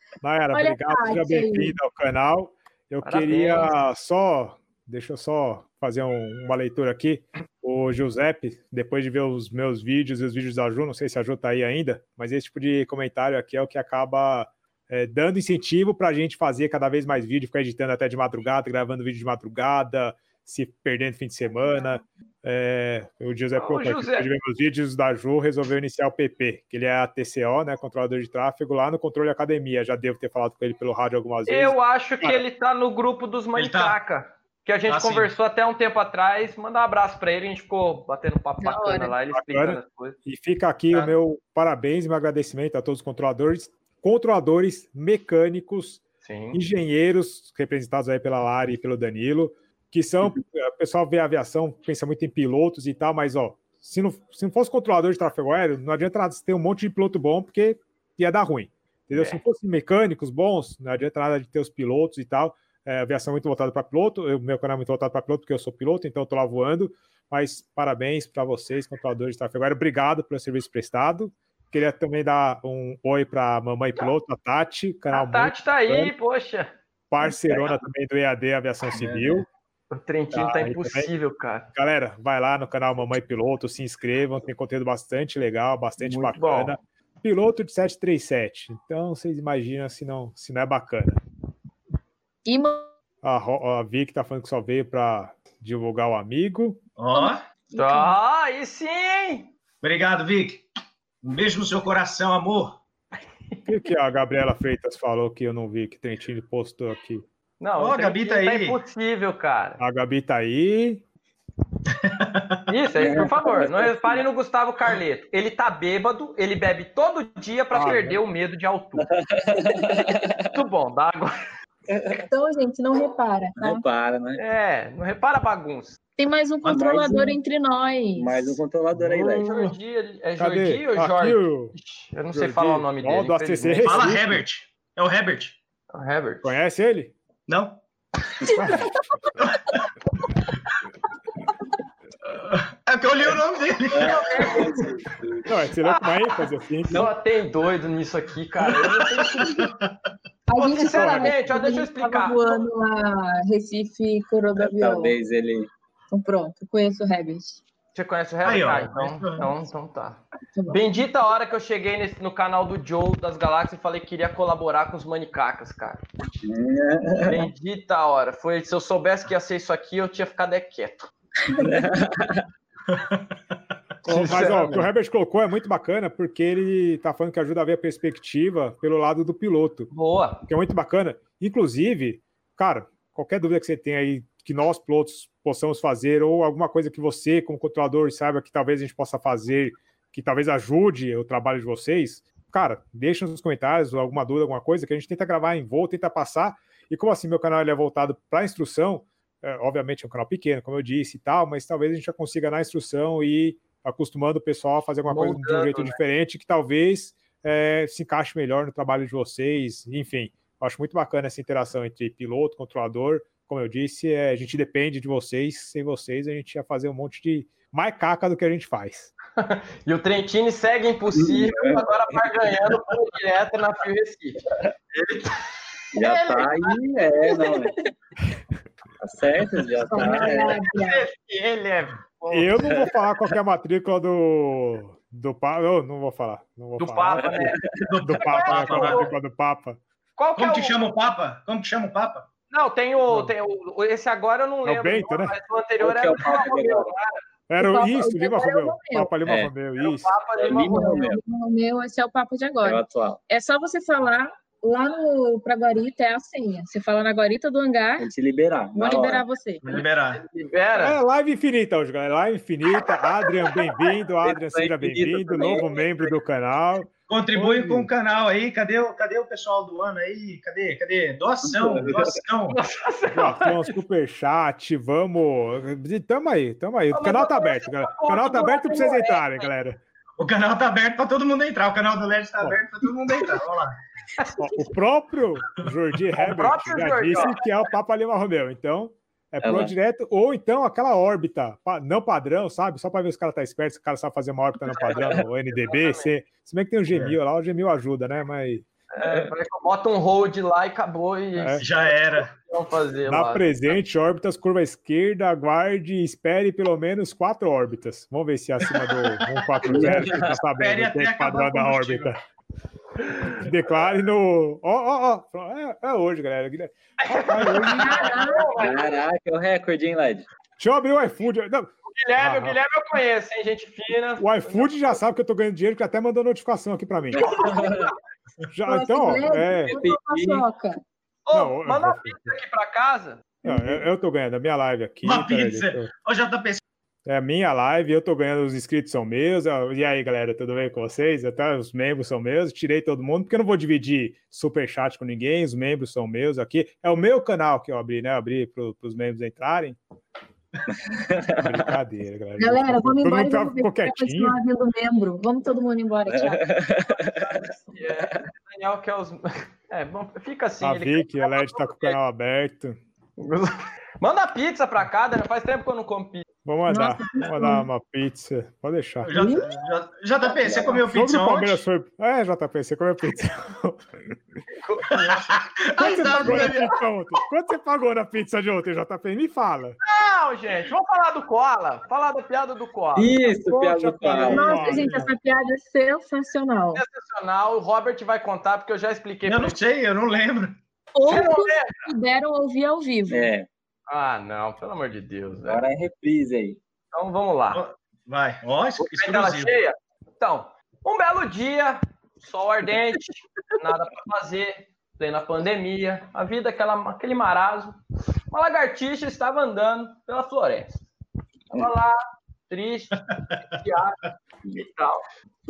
Nayara, Olha obrigado. Seja bem-vindo ao canal. Eu Parabéns. queria só. Deixa eu só fazer um- uma leitura aqui. O Giuseppe, depois de ver os meus vídeos e os vídeos da Ju, não sei se a Ju tá aí ainda, mas esse tipo de comentário aqui é o que acaba é, dando incentivo para a gente fazer cada vez mais vídeo, ficar editando até de madrugada, gravando vídeo de madrugada, se perdendo fim de semana. É, o Giuseppe colocou aqui, José. depois de ver meus vídeos da Ju, resolveu iniciar o PP, que ele é a TCO, né, controlador de tráfego, lá no controle academia. Já devo ter falado com ele pelo rádio algumas vezes. Eu acho que Cara. ele tá no grupo dos Ele Manicaca. Que a gente sim. conversou até um tempo atrás. Manda um abraço pra ele, a gente ficou batendo um papo Da bacana hora. lá, ele explicando as coisas. E fica aqui Tá. o meu parabéns e meu agradecimento a todos os controladores, controladores, mecânicos, Sim. engenheiros, representados aí pela Lari e pelo Danilo, que são, o pessoal vê a aviação, pensa muito em pilotos e tal, mas ó, se não, se não fosse controlador de tráfego aéreo, não adianta nada ter um monte de piloto bom, porque ia dar ruim. Entendeu? É. Se não fosse mecânicos bons, não adianta nada de ter os pilotos e tal. É, aviação é muito voltada para piloto, o meu canal é muito voltado para piloto, porque eu sou piloto, então tô lá voando. Mas parabéns para vocês, controladores de tráfego aéreo. Obrigado pelo serviço prestado. Queria também dar um oi para a mamãe piloto, a Tati, canal A Tati tá aí, poxa. parceirona também do EAD Aviação Civil. O Trentinho Tá, tá impossível, cara. Galera, vai lá no canal Mamãe Piloto, se inscrevam, tem conteúdo bastante legal, bastante Muito bacana. Piloto de 737. Então, vocês imaginam se não, se não é bacana. E A, a Vic tá falando que só veio para divulgar o amigo. Ó, Ah, aí sim! obrigado, Vic. Um beijo no seu coração, amor. O que, que a Gabriela Freitas falou que eu não vi, que Trentino postou aqui? Não, Ó, o a Gabi tá tá aí. impossível, cara. A Gabi tá aí. Isso, aí, por favor, não repare no Gustavo Carleto. Ele tá bêbado, ele bebe todo dia pra Ah, perder o medo de altura. Muito bom, dá água. Então, gente, não repara, tá? Não para, né? É, não repara a bagunça. Tem mais um mais controlador um. entre nós. Mais um controlador aí, velho. Jordi, é? Jordi ou Aqui Jorge? Eu não sei Jordi. falar o nome Ó, dele. do ACC. Fala. Herbert. É o Herbert. O Herbert. Conhece ele? Não? É que eu li o nome dele. Não, é você louco uma ênfase assim. Só tem doido nisso aqui, cara. Eu não sei se- A Ô, gente sinceramente, ó, deixa eu gente tava explicar. voando lá, Recife, Coroavião. Talvez ele. Então, pronto, conheço o Herbert. Você conhece o? Aí, ó. Ah, então, então, então tá. Tá. Bendita a hora que eu cheguei nesse- no canal do Joe das Galáxias e falei que queria colaborar com os manicacas, cara. Bendita a hora. Foi, se eu soubesse que ia ser isso aqui, eu tinha ficado é quieto. Mas ó, o que o Herbert colocou é muito bacana, porque ele tá falando que ajuda a ver a perspectiva pelo lado do piloto, Boa. que é muito bacana. Inclusive, cara, qualquer dúvida que você tenha aí, que nós pilotos possamos fazer, ou alguma coisa que você, como controlador, saiba que talvez a gente possa fazer, que talvez ajude o trabalho de vocês, cara, deixa nos comentários alguma dúvida, alguma coisa, que a gente tenta gravar em voo, tenta passar. E como assim, meu canal ele é voltado para instrução, é, obviamente é um canal pequeno, como eu disse e tal, mas talvez a gente já consiga na instrução ir acostumando o pessoal a fazer alguma coisa de um jeito né? diferente que talvez é, se encaixe melhor no trabalho de vocês. Enfim, eu acho muito bacana essa interação entre piloto, controlador. Como eu disse, é, a gente depende de vocês. Sem vocês, a gente ia fazer um monte de mais caca do que a gente faz. e o Trentini segue impossível, agora vai ganhando por direto na Fio Recife. Ele... Já ele... tá aí, é, não. Tá certo, já tá. É. Ele é. Eu não vou falar qual é a matrícula do. Do Papa. Eu não vou falar. Não vou do falar. Papa, né? Do, do Papa, né? Qual é a matrícula do Papa? Qual que Como é te o... chama o Papa? Como te chama o Papa? Não, tem o, tem o. Esse agora eu não lembro. É o Bento, né? Mas o anterior era o Papa Romeu. Era o isso, Lima Romeu. Papa Lima é. Romeu, isso. Papa Lima. Romeu, esse é o Papa de agora. É o atual. É só você falar lá no pra Guarita é a senha. Você fala na Guarita do hangar. Vou te liberar. Vou liberar você. Vou liberar. Libera. É live infinita hoje, galera. Live infinita. Adrian, bem-vindo. Adrian, seja bem-vindo. Novo membro do canal. Contribui Oi. com o canal aí. Cadê o, cadê o pessoal do ano aí? Cadê? Cadê? Doação, doação. Doação, superchat, vamos. Tamo aí, tamo aí. O canal tá aberto, galera. O canal tá aberto pra vocês entrarem, galera. O canal tá aberto para todo mundo entrar. O canal do LED tá aberto para todo mundo entrar. Vamos lá. O próprio Jordi Herbert já Jordi, disse ó. que é o Papa Lima Romeu. Então, é pro é direto, ou então aquela órbita não padrão, sabe? Só para ver se o cara tá esperto, se o cara sabe fazer uma órbita não padrão, o NDB, se, se bem que tem o Gmil é. lá, o Gmil ajuda, né? Mas. É, bota um hold lá e acabou e é. já era. Fazer lá. presente, órbitas, curva esquerda, aguarde e espere pelo menos quatro órbitas. Vamos ver se é acima do 140 que tá sabendo o tempo padrão da órbita. Declare no. Ó, ó, ó. É, é hoje, galera. Caraca, é o recorde, hein, Led? Deixa eu abrir o iFood. Não. O Guilherme, ah, o Guilherme eu conheço, hein, gente fina. O iFood já sabe que eu tô ganhando dinheiro, que até mandou notificação aqui pra mim. já, Nossa, então, ó, é. Ô, Não, manda uma pizza aqui pra casa. Não, eu, eu tô ganhando a minha live aqui. Uma pizza. Tô... Ô, JP, é a minha live, eu tô ganhando, os inscritos são meus. E aí, galera, tudo bem com vocês? Até os membros são meus, tirei todo mundo, porque eu não vou dividir super chat com ninguém, os membros são meus aqui. É o meu canal que eu abri, né? Eu abri para os membros entrarem. Brincadeira, galera. Galera, vamos embora. Todo mundo ficou quietinho. membro. Vamos todo mundo embora, tchau. yeah. Daniel quer os. É, bom, fica assim. A Vicky, a LED tá com o canal aberto. Manda pizza pra cá, Daniel. Faz tempo que eu não como pizza. Vou mandar, vou mandar uma pizza. Pode deixar. J, JP, você comeu pizza ontem? Foi... É, JP, você comeu pizza. Quanto você pagou na pizza ontem? Quanto você pagou na pizza de ontem, JP? Me fala. Não, gente, vamos falar do Koala. Falar da piada do Koala. Isso, Poxa, piada do Koala. Nossa, gente, essa piada é sensacional. Sensacional. O Robert vai contar, porque eu já expliquei. Eu não sei, eu não lembro. Ou puderam ouvir ao vivo. É. Ah, não, pelo amor de Deus. Né? Agora é reprise aí. Então vamos lá. Vai, ó, exclusivo. cheia. Então, um belo dia, sol ardente, nada para fazer, plena pandemia, a vida aquela, aquele marasmo. Uma lagartixa estava andando pela floresta. Estava lá, triste, e tal.